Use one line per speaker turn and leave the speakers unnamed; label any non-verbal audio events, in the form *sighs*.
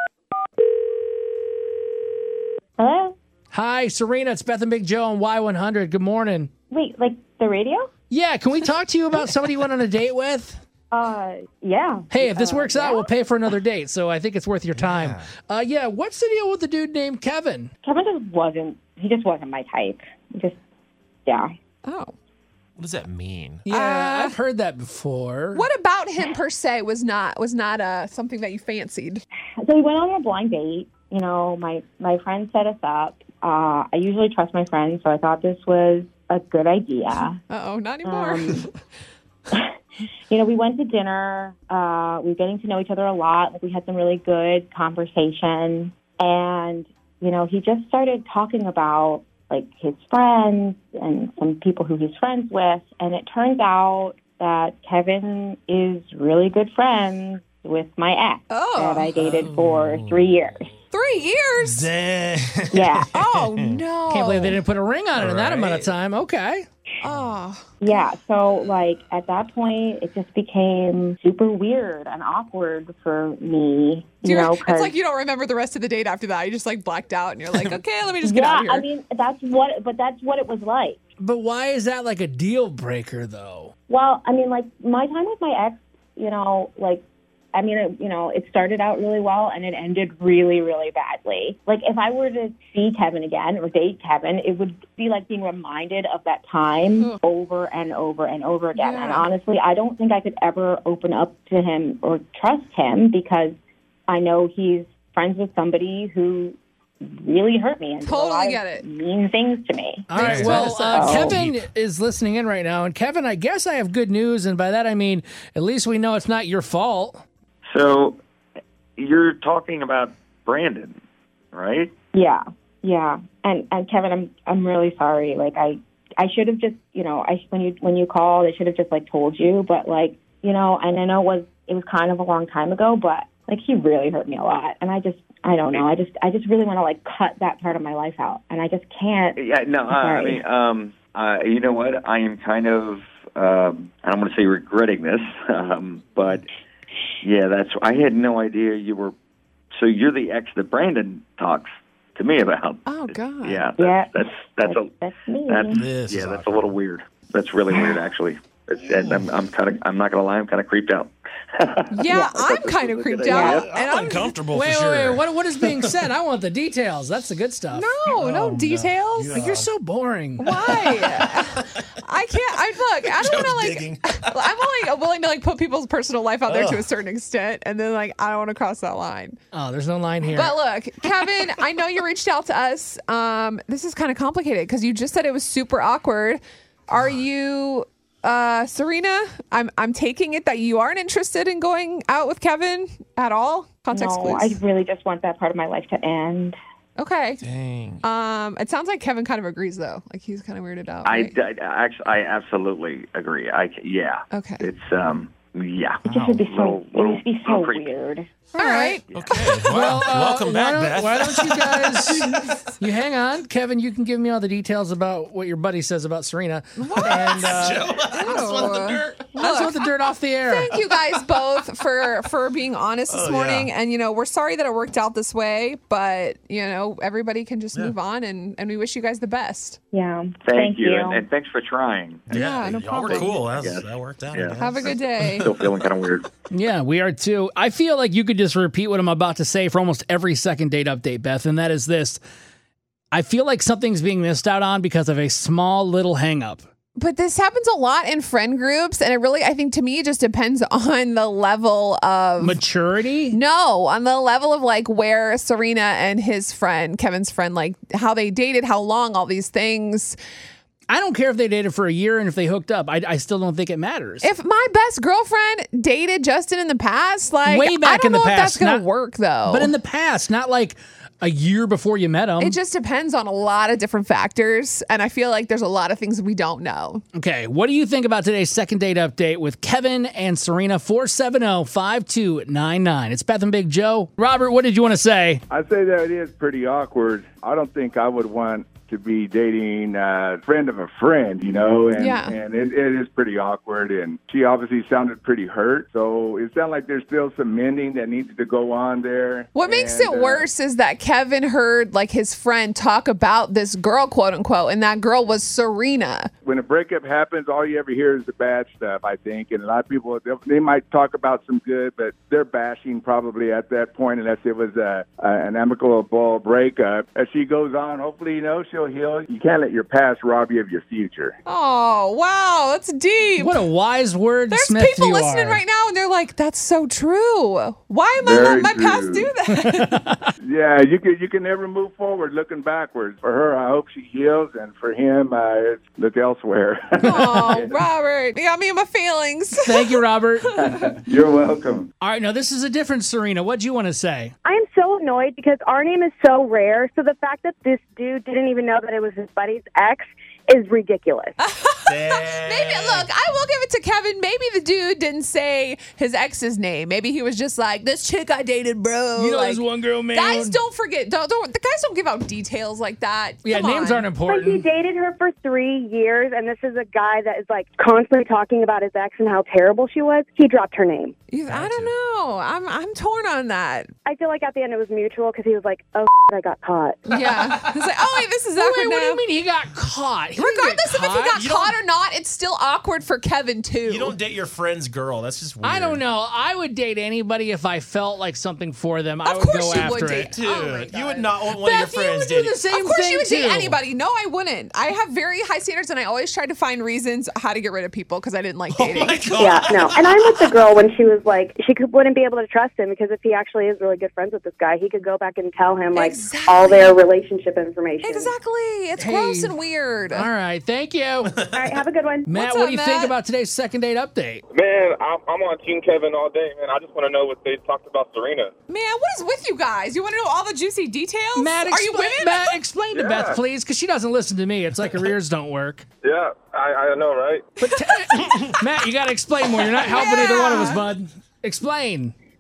Hello?
Hi, Serena. It's Beth and Big Joe on Y100. Good morning.
Wait, like the radio?
Yeah, can we talk to you about somebody you went on a date with?
Uh, yeah.
Hey, if this works out, we'll pay for another date. So I think it's worth your time. Yeah. Uh, yeah, what's the deal with the dude named Kevin?
Kevin just wasn't, he just wasn't my type. He Just, yeah.
Oh.
What does that mean?
Yeah, I've heard that before.
What about him per se was not was not uh, something that you fancied?
So we went on a blind date. You know, my, my friend set us up. Uh, I usually trust my friends, so I thought this was a good idea.
Uh oh, not anymore.
Um, you know, we went to dinner. Uh, we were getting to know each other a lot. Like we had some really good conversation, and you know, he just started talking about like his friends and some people who he's friends with. And it turns out that Kevin is really good friends with my ex
*laughs* Oh.
that I dated for three years.
Three years.
Dang.
Yeah,
Oh no.
Can't believe they didn't put a ring on it in that amount of
Right.
time. Okay.
Oh,
yeah. So like at that point, it just became super weird and awkward for me. You
Dude,
know,
it's
'cause-
like you don't remember the rest of the date after that. You just like blacked out, and you're like, okay, let me just get
yeah,
out of here.
I mean that's what, but that's what it was like.
But why is that like a deal breaker though?
Well, I mean, like my time with my ex, you know, like. I mean, it, you know, it started out really well and it ended really, really badly. Like, if I were to see Kevin again or date Kevin, it would be like being reminded of that time over and over and over again. And
Hmm. Yeah.
honestly, I don't think I could ever open up to him or trust him because I know he's friends with somebody who really hurt me and did a
Totally
lot of
get it.
mean things to me.
All right.
Thanks,
Well,
Melissa.
uh,
Oh.
Kevin is listening in right now, and Kevin, I guess I have good news, and by that I mean at least we know it's not your fault.
So you're talking about Brandon, right?
Yeah, yeah. And and Kevin, I'm I'm really sorry. Like I I should have just you know I when you when you called, I should have just like told you. But like you know, and I know it was it was kind of a long time ago, but like he really hurt me a lot, and I just I don't know. I just I just really want to like cut that part of my life out, and I just can't.
Yeah, no, uh, I
Right.
mean, um, uh, you know what? I am kind of, um, I don't want to say regretting this, *laughs* um, but yeah, that's, I had no idea you were, so you're the ex that Brandon talks to me about.
oh god.
Yeah, that's,
Yeah.
that's, that's a,
That's me.
that's,
This is
yeah, that's a little weird. That's really *sighs* weird, actually. It's, and I'm, I'm kind of, I'm not going to lie, I'm kind of creeped out.
Yeah,
I thought
I'm
this
kind of
was a good
creeped
idea.
out.
I'm, uncomfortable
wait,
for
wait,
sure.
wait. What, what is being said? I want the details. That's the good stuff.
No, no details.
Like, Oh, you're so boring.
Why? I can't. I look. I don't
Joe's
want to like.
digging.
*laughs* I'm like willing to like put people's personal life out there to a certain extent, and then like I don't want to cross that line.
Oh, there's no line here.
But look, Kevin, I know you reached out to us. Um, this is kind of complicated because you just said it was super awkward. Are you, uh, Serena? I'm I'm taking it that you aren't interested in going out with Kevin at all. Context
no, I
clues.
really just want that part of my life to end.
Okay.
Dang.
Uh,
Um, it sounds like Kevin kind of agrees though. Like he's kind of weirded out.
I,
right?
I, I actually, I absolutely agree. I, c- yeah.
Okay.
It's, um, yeah.
It just would be so.
Little- little-
it would be so
little creepy.
weird.
all right.
Okay. Wow.
*laughs* Uh,
Welcome back,
why don't,
Beth.
Why don't you *laughs* guys? you hang on, Kevin. You can give me all the details about what your buddy says
*laughs*
about Serena. And, uh,
*laughs* I just want
Oh.
the dirt.
I just want the dirt off the air.
Thank you guys both for for being honest this
Oh,
morning.
yeah.
And you know, we're sorry that it worked out this way, but you know, everybody can just move on and and we wish you guys the best.
Yeah.
Thank, you, And, and thanks for trying.
Yeah, no
y'all were
problem.
cool. That, was,
Yes.
that worked out.
Yeah.
I guess.
Have a good day.
Still feeling kind of weird.
Yeah, we are too. I feel like you could just repeat what I'm about to say for almost every second date update, Beth, and that is this. I feel like something's being missed out on because of a small little hang up.
But this happens a lot in friend groups and it really I think to me it just depends *laughs* on the level of
Maturity?
No, on the level of like where Serena and his friend, Kevin's friend, like how they dated, how long, all these things.
I don't care if they dated for a year and if they hooked up. I, I still don't think it matters.
If my best girlfriend dated Justin in the past, like
Way
I
back
don't
in the
know if
past,
that's gonna
not-
work though.
but in the past, not like a year before you met them.
it just depends on a lot of different factors, and I feel like there's a lot of things we don't know.
Okay, what do you think about today's second date update with Kevin and Serena oh, 470-5299? It's Beth and Big Joe. Robert, what did you want to say?
I'd say that it is pretty awkward. I don't think I would want to be dating a friend of a friend, you know, and,
Yeah.
and it, it is pretty awkward. And she obviously sounded pretty hurt. So it sounded like there's still some mending that needs to go on there.
What makes
And,
it
uh,
worse is that Kevin heard like his friend talk about this girl, quote unquote, and that girl was Serena.
When a breakup happens, all you ever hear is the bad stuff, I think. And a lot of people, they'll- they might talk about some good, but they're bashing probably at that point, unless it was a, a, an amicable breakup. As she goes on, hopefully, you know, she'll heal. You can't let your past rob you of your future.
Oh wow, that's deep.
What a wise word
There's
Smith
people
you
listening
are.
right now, and they're like, "That's so true. Why am I
Very
letting my past
true.
do that?"
*laughs* Yeah, you can you can never move forward looking backwards. For her, I hope she heals, and for him, uh, it's look elsewhere. *laughs*
oh, Robert, you got me in my feelings.
Thank *laughs* you, Robert. All
You're welcome.
right, now this is a different Serena. What do you want to say?
I am so annoyed because our name is so rare. So the fact that this dude didn't even know that it was his buddy's ex is ridiculous.
Maybe look, I will give it to Kevin. Maybe the dude didn't say his ex's name. Maybe he was just like, "This chick I dated, bro." Oh, like,
girl, man.
Guys, don't forget. Don't, don't the guys don't give out details like that.
Yeah,
Come
names
on.
aren't
But he
important.
dated her for three years, and this is a guy that is like constantly talking about his ex and how terrible she was. He dropped her name.
You- I don't know. I'm I'm torn on that.
I feel like at the end it was mutual because he was like, "Oh, *laughs* I got caught."
Yeah, *laughs* it's like, oh wait, this is awkward
*laughs* Wait, what do
now.
you mean he got caught? He didn't get
Regardless of if he
caught.
got
You don't-
caught or not, it's still awkward for Kevin too.
You don't date your friend's girl. That's just weird.
I don't know. I would date anybody if I felt like something for them. I
Of
would
course
go
you
after
would
it.
date.
Dude,
Oh my
you
God.
would not want one
Beth,
of your
you
friends
would do
dating.
the same
Of course,
thing
you would
too.
date anybody. No, I wouldn't. I have very high standards, and I always try to find reasons how to get rid of people because I didn't like dating.
*laughs* Oh my God.
Yeah, no. And I'm with the girl when she was like, she could, wouldn't be able to trust him because if he actually is really good friends with this guy, he could go back and tell him like all their relationship information.
exactly. It's
Hey.
gross and weird.
All right, thank you.
All right, have a good one.
*laughs* Matt,
What's
what
up,
do you
Matt?
think about today's second date update?
Man, I'm, I'm on Team Kevin all day, man. I just want to know what they talked about Serena.
Man, what is with you guys? You want to know all the juicy details?
Matt,
Are you
expla-
women?
Matt, explain to Beth, please, because she doesn't listen to me. It's like her ears don't work.
Yeah, I, I know, right?
But t- *laughs* Matt, you got to explain more. You're not helping either one of us,
Yeah.
bud. Explain.